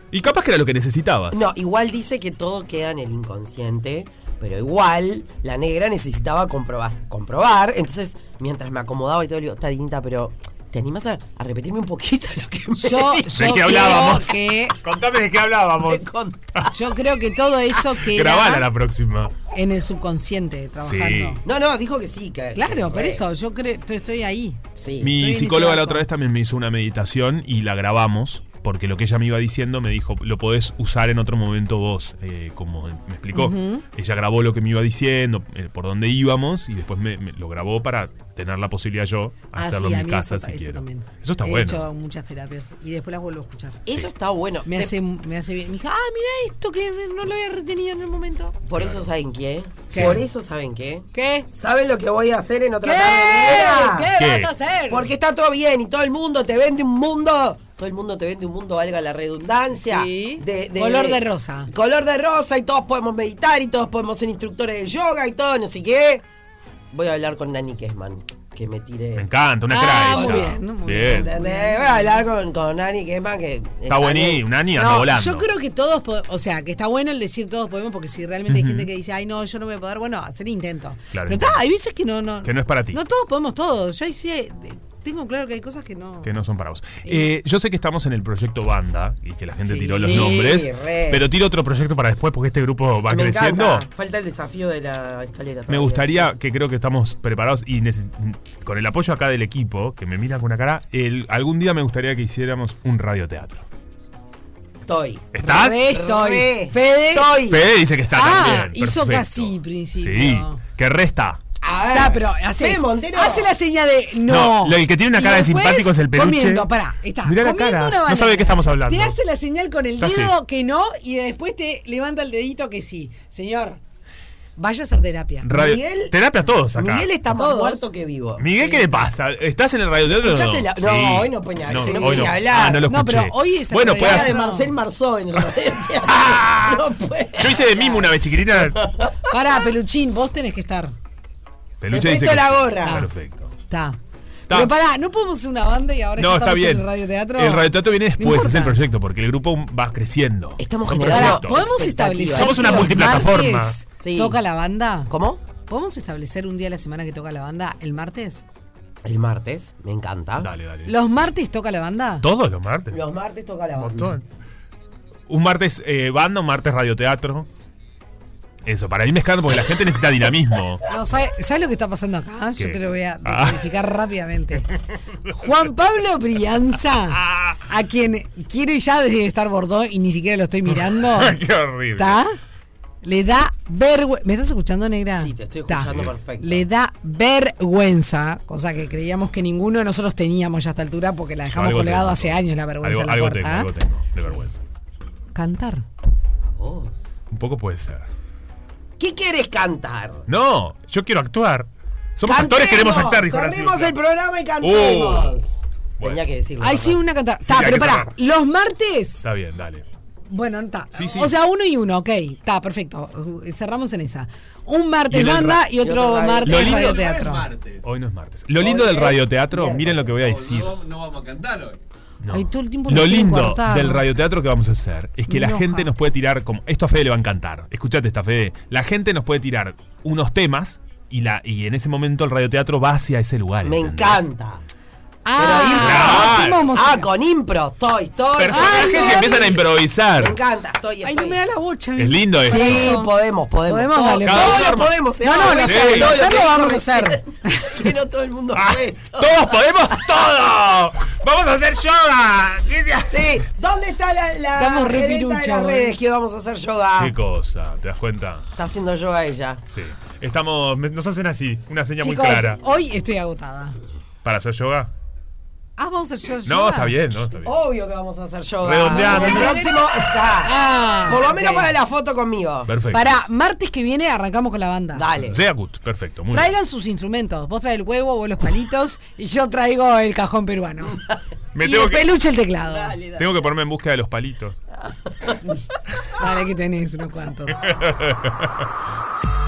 Y capaz que era lo que necesitabas. no, igual dice que todo queda en el inconsciente. Pero igual, la negra necesitaba comprobar. comprobar entonces, mientras me acomodaba y todo, le digo, está linda, pero... ¿Te animas a, a repetirme un poquito lo que me Yo- dijiste?" yo ¿De qué hablábamos? creo que- Contame de qué hablábamos. Yo creo que todo eso que era Grabala la próxima. en el subconsciente trabajando. No, no, dijo que sí. Que, Claro, que por re. eso yo creo estoy, estoy ahí. Sí. Mi psicóloga la otra vez también me hizo una meditación y la grabamos. Porque lo que ella me iba diciendo me dijo, lo podés usar en otro momento vos, eh, como me explicó. Ujú. Ella grabó lo que me iba diciendo, eh, por dónde íbamos, y después me, me lo grabó para tener la posibilidad yo Ah, hacerlo sí, a en mi mí casa eso, si eso quiero. también. Eso está He bueno. hecho muchas terapias y después las vuelvo a escuchar. Eso está bueno. Me hace, me hace bien. Me dijo, ah, mira esto que no lo había retenido en el momento. Por eso saben qué. ¿Qué? Por eso saben qué. ¿Qué? ¿Saben lo que voy a hacer en otra ¿Qué? tarde? negra? ¿Qué ¿Qué? vas a hacer? Porque está todo bien y todo el mundo te vende un mundo. Todo el mundo te vende un mundo, valga la redundancia. De, Color de rosa. Color de rosa y todos podemos meditar y todos podemos ser instructores de yoga y todo, no sé qué. Voy a hablar con Nani Kesman, Eh, que me tire. Me encanta, una Ah, crack muy ella. bien, bien. ¿Entendés? Voy a hablar con, con Nani Kesman, que. Está buenísimo, Nani anda volando. Yo creo que todos, po- o sea, que está bueno el decir todos podemos, porque si realmente hay Ujú. gente que dice, ay, no, yo no voy a poder, bueno, hacer intento. Claro, Pero intento. está, hay veces que no, no. Que no es para ti. No todos podemos todos. Yo ahí sí, eh, tengo claro que hay cosas que no. Que no son para vos. Eh, yo sé que estamos en el proyecto Banda y que la gente Sí. tiró los Sí, nombres, re. pero tiro otro proyecto para después porque este grupo va Me creciendo. encanta. Falta el desafío de la escalera. Me todavía. gustaría que creo que estamos preparados y neces- con el apoyo acá del equipo, que me mira con una cara, el- algún día me gustaría que hiciéramos un radioteatro. Estoy. ¿Estás? Re estoy. Re. Fede. Estoy. Fede dice que está ah, también. hizo perfecto. casi principio. Sí, que resta. A ver. Está, pero hace, Fede Montero. hace la seña de no. No, lo- el que tiene una Y cara de después, simpático es el peluche. Comiendo, pará, está. Mirá la comiendo cara, una no banana. sabe de qué estamos hablando. Te hace la señal con el Está dedo así. que no y después te levanta el dedito que sí. Señor. Vaya a hacer terapia. Radio- terapia a todos acá. Miguel está más Todos. muerto que vivo. Miguel, ¿qué le pasa? ¿Estás en el radioteatro? o ¿Escuchaste la- no, hoy no puede hablar, sí, no hoy puede hablar. Ah, no, lo No, pero escuché. hoy es el bueno, programa puedas- de Marcel Marceau en el radioteatro. Yo hice de mismo una vez chiquitita. Pará, peluchín, vos tenés que estar. Peluche Me dice presto que la sí. gorra. Perfecto. Está. Está. Pero pará, no podemos hacer una banda y ahora No, ya está estamos bien. en el radioteatro. El radioteatro viene No después, es el importa. proyecto, porque el grupo va creciendo. Estamos Es un generando- proyecto. ¿Podemos establecer Expectativas. Somos una que los multiplataforma. martes Sí. ¿Toca la banda? ¿Cómo? ¿Podemos establecer un día a la semana que toca la banda? ¿El martes? El martes, me encanta. Dale, dale. ¿Los martes toca la banda? Todos los martes. Los martes toca la Un montón. Un martes eh, banda, un martes radioteatro. Eso, para ir mezclando, porque la gente necesita dinamismo. No, ¿sabe- ¿sabes, lo que está pasando acá? ¿Qué? Yo te lo voy a Ah. verificar rápidamente. Juan Pablo Brianza, a quien quiero y ya desde estar bordó y ni siquiera lo estoy mirando. Qué horrible. ¿Está? Le da vergüenza. ¿Me estás escuchando, negra? Sí, te estoy escuchando perfecto. Le da vergüenza, cosa que creíamos que ninguno de nosotros teníamos ya a esta altura porque la dejamos Algo colgado tengo. hace años la vergüenza Algo, en la algo puerta. ¿ah? tengo, algo tengo de vergüenza. Cantar. Un poco puede ser. ¿Qué quieres cantar? No, yo quiero actuar. Somos actores, queremos actar, dijo Corrimos Horacio. el programa y cantemos. Tenía que decirlo. Ahí sí, una cantar. Está, Uh. hay pero que pará. cerrar. Los martes. Está bien, dale. Bueno, está. Sí, sí. O sea, uno y uno, ok. Está, perfecto. Uh, Cerramos en esa. Un martes en el banda ra- y otro martes Lo lindo- radioteatro. Hoy no es martes. Lo lindo del radioteatro, miren lo que voy a decir. No vamos a cantar hoy. No. Ay, todo el tiempo Lo nos quieren lindo cortar. del radioteatro que vamos a hacer es que Me la enoja. gente nos puede tirar como. Esto a Fede le va a encantar. Escuchate esta, Fede. La gente nos puede tirar unos temas y, la, y en ese momento el radioteatro va hacia ese lugar. Me ¿entendés? encanta. Ah, Pero impro. Ah, con impro. Estoy, estoy. Personajes y empiezan a Me improvisar. encanta, estoy. Ay, no me da la bocha. Es lindo esto. Ah. Sí, podemos, podemos. Podemos, dale. Todos Cada lo arma. podemos. ¿eh? se No, va, no, bueno, lo todo sé, lo hacerlo que vamos a corre. hacer. Que no todo el mundo puede. Ah, ¡Todos podemos todo! ¡Vamos a hacer yoga! ¿Qué se hace? Sí. Eh, ¿Dónde está la, la Estamos re ¿eh? gerenta de pirucha, las boludo. redes que vamos a hacer Ah. yoga? ¡Qué cosa! ¿Te das cuenta? Está haciendo yoga ella. Sí. Estamos. me- Nos hacen así, una seña Chicos, muy clara. hoy estoy agotada. ¿Para hacer yoga? Ah, vamos a hacer No, yoga. está bien, no, está bien. Obvio que vamos a hacer yoga. Redondeando. El próximo está. Ah, Por lo menos ok. para la foto conmigo. Perfecto. Para martes que viene arrancamos con la banda. Dale. Seacut, perfecto. Muy bien. Traigan sus instrumentos. Vos traes el huevo, vos los palitos y yo traigo el cajón peruano. Me y tengo el que- peluche el teclado. Tengo que ponerme en busca de los palitos. Dale, que tenés unos cuantos.